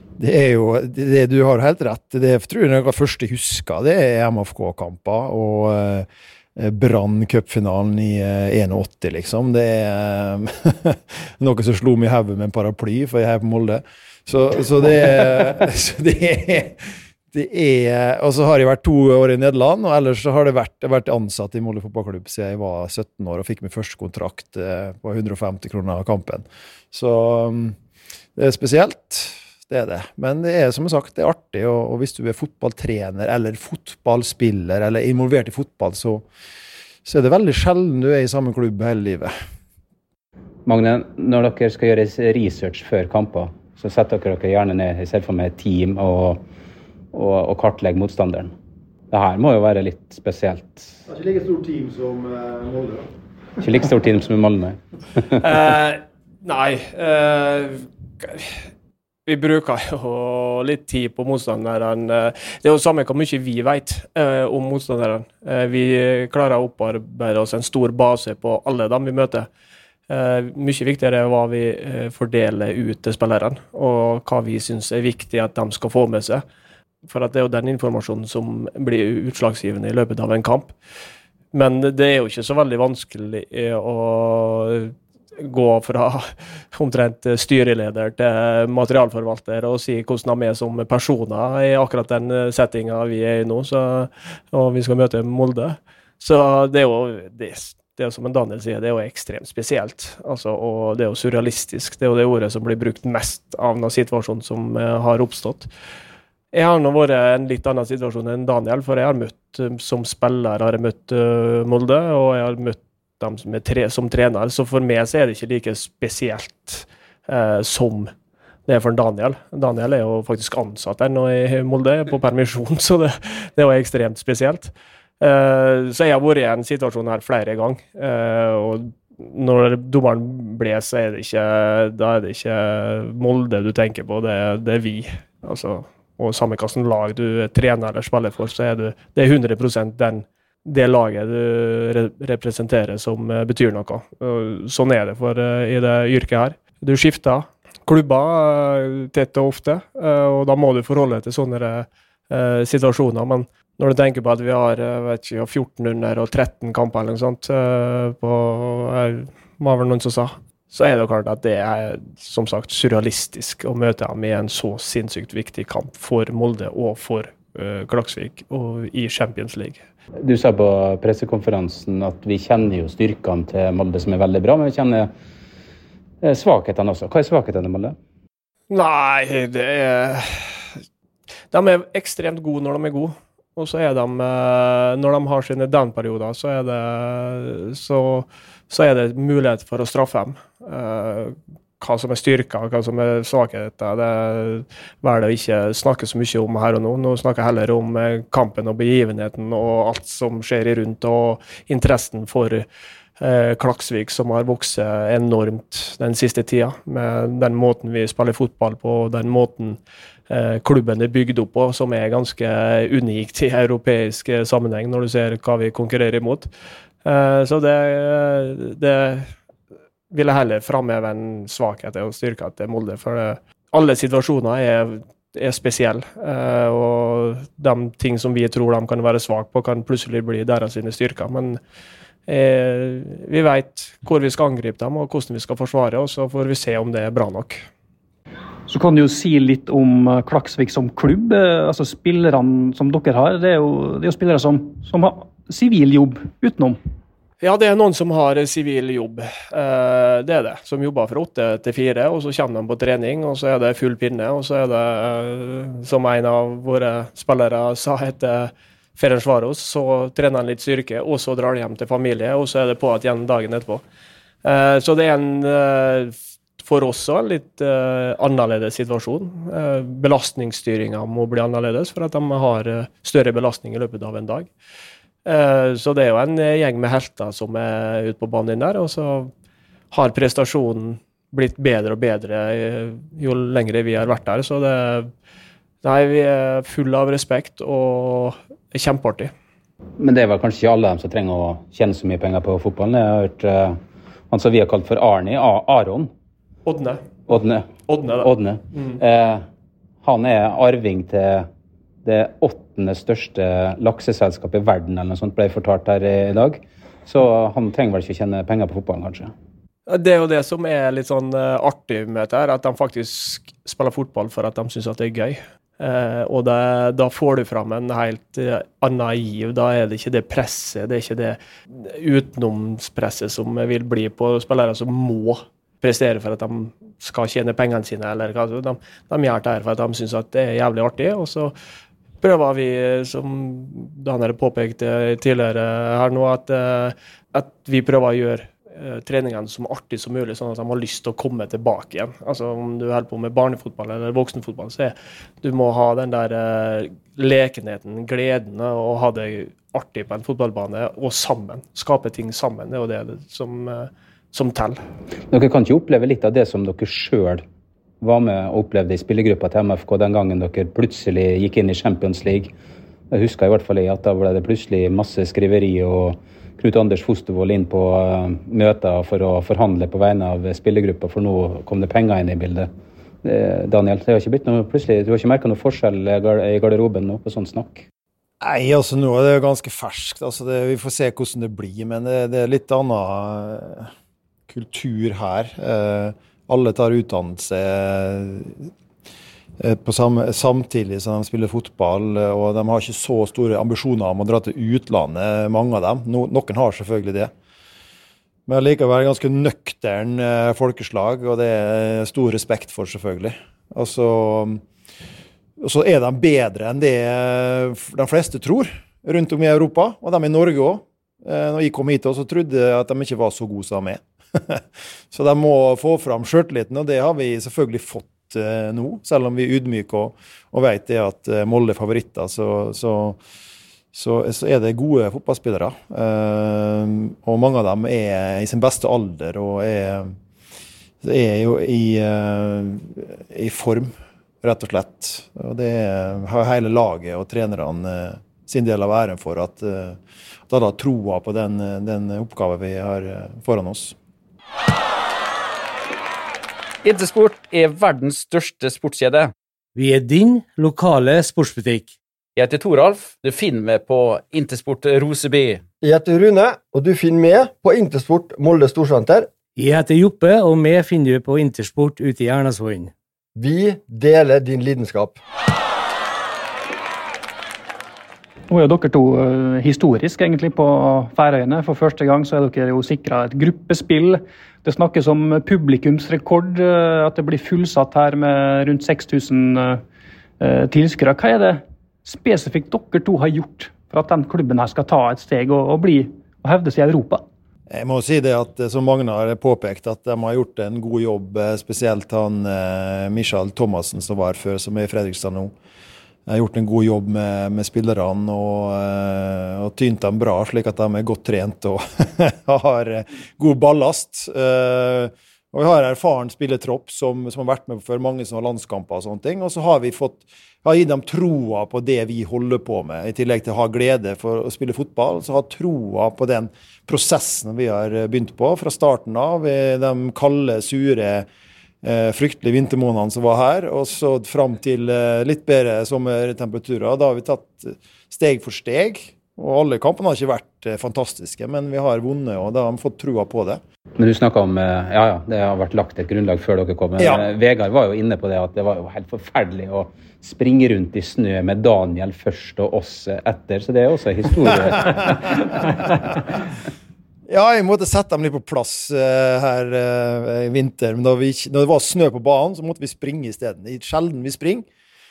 Det er jo, det, Du har helt rett. Det tror jeg noe av det første jeg husker, det er MFK-kamper. og eh, Brann cupfinalen i 81, eh, liksom. Det er noe som slo meg i hodet med en paraply, for jeg er på Molde. Så, så, det, så det, det er Og så har jeg vært to år i Nederland, og ellers så har det vært, vært ansatt i Molde fotballklubb siden jeg var 17 år og fikk min første kontrakt eh, på 150 kroner av kampen. Så um, det er spesielt. Det er det. Men det er som sagt, det er artig. Og, og hvis du er fotballtrener eller fotballspiller eller involvert i fotball, så, så er det veldig sjelden du er i samme klubb hele livet. Magne, når dere skal gjøre research før kamper, så setter dere dere gjerne ned i for meg team og og, og kartlegge motstanderen. Det her må jo være litt spesielt. Det er ikke like stort team som Molde? da? Ikke like stort team som Molde, nei. uh, nei. Uh, vi bruker jo litt tid på motstanderne. Det er jo samme hvor mye vi vet uh, om motstanderne. Uh, vi klarer å opparbeide oss en stor base på alle dem vi møter. Uh, mye viktigere er hva vi fordeler ut til spillerne, og hva vi syns er viktig at de skal få med seg. For det er jo den informasjonen som blir utslagsgivende i løpet av en kamp. Men det er jo ikke så veldig vanskelig å gå fra omtrent styreleder til materialforvalter og si hvordan de er som personer i akkurat den settinga vi er i nå. Så, og vi skal møte Molde. Så det er jo det, det er som en Daniel sier, det er jo ekstremt spesielt. Altså, og det er jo surrealistisk. Det er jo det ordet som blir brukt mest av den situasjonen som uh, har oppstått. Jeg har nå vært i en litt annen situasjon enn Daniel, for jeg har møtt um, som spiller har jeg møtt uh, Molde, og jeg har møtt dem som, tre, som, trener. Så for meg så er det ikke like spesielt eh, som det er for Daniel. Daniel er jo faktisk ansatt nå i Molde, på permisjon, så det, det jo ekstremt spesielt. Eh, så jeg har vært i en situasjon her flere ganger. og når dommeren ble, så er det ikke, er det ikke Molde du tenker på, det, det er vi. Altså, og samme hvilket lag du trener eller spiller for, så er du, det er 100% den, det laget du re representerer som uh, betyr noe. Sånn er det for uh, i det yrket her. Du skifter klubber tett og ofte, og da må du forholde deg til sånne situasjoner. Men når du tenker på at vi har ikke, 1400 og 13 kamper eller noe sånt på var vel noen som sa så er det jo klart at det er som sagt surrealistisk å møte ham i en så sinnssykt viktig kamp for Molde og for uh, Klaksvik og i Champions League. Du sa på pressekonferansen at vi kjenner jo styrkene til Molde som er veldig bra, men vi kjenner uh, svakhetene også. Hva er svakhetene til Molde? Nei, det er De er ekstremt gode når de er gode. Og så er de uh, Når de har sine down-perioder, så er det så så er det mulighet for å straffe dem. Uh, hva som er styrker, hva som er svakheter, det velger jeg ikke snakke så mye om her og nå. Nå snakker jeg heller om eh, kampen og begivenheten og alt som skjer rundt, og interessen for uh, Klaksvik, som har vokst enormt den siste tida. Med den måten vi spiller fotball på, den måten klubben er bygd opp på, som er ganske unikt i europeisk sammenheng, når du ser hva vi konkurrerer imot. Eh, så det, det vil jeg heller framheve en svakhet og styrke til Molde. For det, alle situasjoner er, er spesielle. Uh, og de ting som vi tror de kan være svake på, kan plutselig bli deres styrker. Men eh, vi vet hvor vi skal angripe dem og hvordan vi skal forsvare, og så får vi se om det er bra nok. Så kan du jo si litt om Klaksvik som klubb. altså Spillerne som dere har, det er jo, det er jo spillere som, som har sivil jobb utenom? Ja, det er noen som har sivil jobb. Eh, det er det. Som jobber fra åtte til fire, og så kommer de på trening, og så er det full pinne. Og så er det, eh, som en av våre spillere sa, heter Ferencvaros, så trener han litt styrke, og så drar de hjem til familie, og så er det på igjen dagen etterpå. Eh, så det er en for oss òg en litt annerledes situasjon. Belastningsstyringa må bli annerledes, for at de har større belastning i løpet av en dag. Eh, så det er jo en eh, gjeng med helter som er ute på banen der. Og så har prestasjonen blitt bedre og bedre eh, jo lengre vi har vært der. Så det Nei, vi er fulle av respekt og er kjempeartig. Men det er vel kanskje ikke alle dem som trenger å tjene så mye penger på fotballen? Jeg har hørt uh, han som vi har kalt for Arni, Aron. Odne. Odne. Odne, Odne. Mm. Uh, han er arving til det åttende største lakseselskapet i verden, eller noe sånt, ble fortalt her i dag. Så han trenger vel ikke tjene penger på fotballen, kanskje? Det er jo det som er litt sånn uh, artig med dette, at de faktisk spiller fotball for at de syns det er gøy. Uh, og det, da får du fram en helt uh, annen giv. Da er det ikke det presset, det er ikke det utenomspresset som vil bli på spillere som må prestere for at de skal tjene pengene sine. eller hva. De, de gjør det her for at de syns det er jævlig artig. og så prøver vi, som Daniel påpekte tidligere her nå, at, eh, at vi prøver å gjøre eh, treningene så artig som mulig, sånn at de har lyst til å komme tilbake igjen. Altså Om du holder på med barnefotball eller voksenfotball, så er, du må ha den der lekenheten, gleden, og ha det artig på en fotballbane, og sammen. Skape ting sammen. Det er jo det som, som teller. Dere kan ikke oppleve litt av det som dere sjøl var med og opplevde i spillergruppa til MFK den gangen dere plutselig gikk inn i Champions League. Jeg husker i hvert fall at da ble det plutselig masse skriveri og Knut Anders Fostervoll inn på uh, møter for å forhandle på vegne av spillergruppa, for nå kom det penger inn i bildet. Eh, Daniel, det har ikke blitt noe plutselig, du har ikke merka noe forskjell i garderoben nå på sånn snakk? Nei, altså nå er det ganske ferskt. Altså, det, vi får se hvordan det blir. Men det, det er litt annen uh, kultur her. Uh, alle tar utdannelse eh, samme, samtidig som de spiller fotball. Og de har ikke så store ambisjoner om å dra til utlandet, mange av dem. No, noen har selvfølgelig det. Men likevel ganske nøktern eh, folkeslag, og det er stor respekt for, selvfølgelig. Og så, og så er de bedre enn det de fleste tror rundt om i Europa, og de i Norge òg. Når jeg kom hit, så trodde jeg at de ikke var så gode som de er. så de må få fram sjøltilliten, og det har vi selvfølgelig fått eh, nå. Selv om vi er ydmyke og, og vet det at eh, Molde er favoritter, så, så, så, så, er det gode fotballspillere. Eh, og mange av dem er i sin beste alder og er, er jo i, i, form, rett og slett. Og det har hele laget og trenerne sin del av æren for at, at de har troa på den, den oppgaven vi har foran oss. Intersport er verdens største sportskjede. Vi er din lokale sportsbutikk. Jeg heter Toralf. Du finner meg på Intersport Roseby. Jeg heter Rune, og du finner meg på Intersport Molde Storsenter. Jeg heter Joppe, og vi finner du på Intersport ute i Ernasvollen. Vi deler din lidenskap. Nå er dere to uh, historisk egentlig på Færøyene. For første gang så er dere jo sikra et gruppespill. Det snakkes om publikumsrekord, uh, at det blir fullsatt her med rundt 6000 uh, tilskuere. Hva er det spesifikt dere to har gjort for at den klubben her skal ta et steg og bli og hevdes i Europa? Jeg må si det at som Magne har påpekt, at de har gjort en god jobb. Spesielt han Michael Thomassen som var før, som er i Fredrikstad nå. Jeg har gjort en god jobb med, med spillerne og, eh, og, tynt dem bra, slik at de er godt trent og har god ballast. Eh, og Vi har erfaren spillertropp som, som, har vært med for mange som har landskamper. Og sånne ting. Og så har vi fått, har gitt dem troa på det vi holder på med. I tillegg til å ha glede for å spille fotball, så ha troa på den prosessen vi har begynt på fra starten av. De kalde, sure eh, fryktelige vintermånedene som var her, og så fram til eh, litt bedre sommertemperaturer. Da har vi tatt steg for steg. Og alle kampene har ikke vært eh, fantastiske, men vi har vunnet, og da har vi fått trua på det. Men du snakka om eh, ja, ja, det har vært lagt et grunnlag før dere kom. Ja. Eh, Vegard var jo inne på det at det var jo helt forferdelig å springe rundt i snø med Daniel først og oss etter, så det er også historie. Ja, jeg måtte sette dem litt på plass uh, her uh, i vinter. Men da, vi, når det var snø på banen, så måtte vi springe isteden. Sjelden vi springer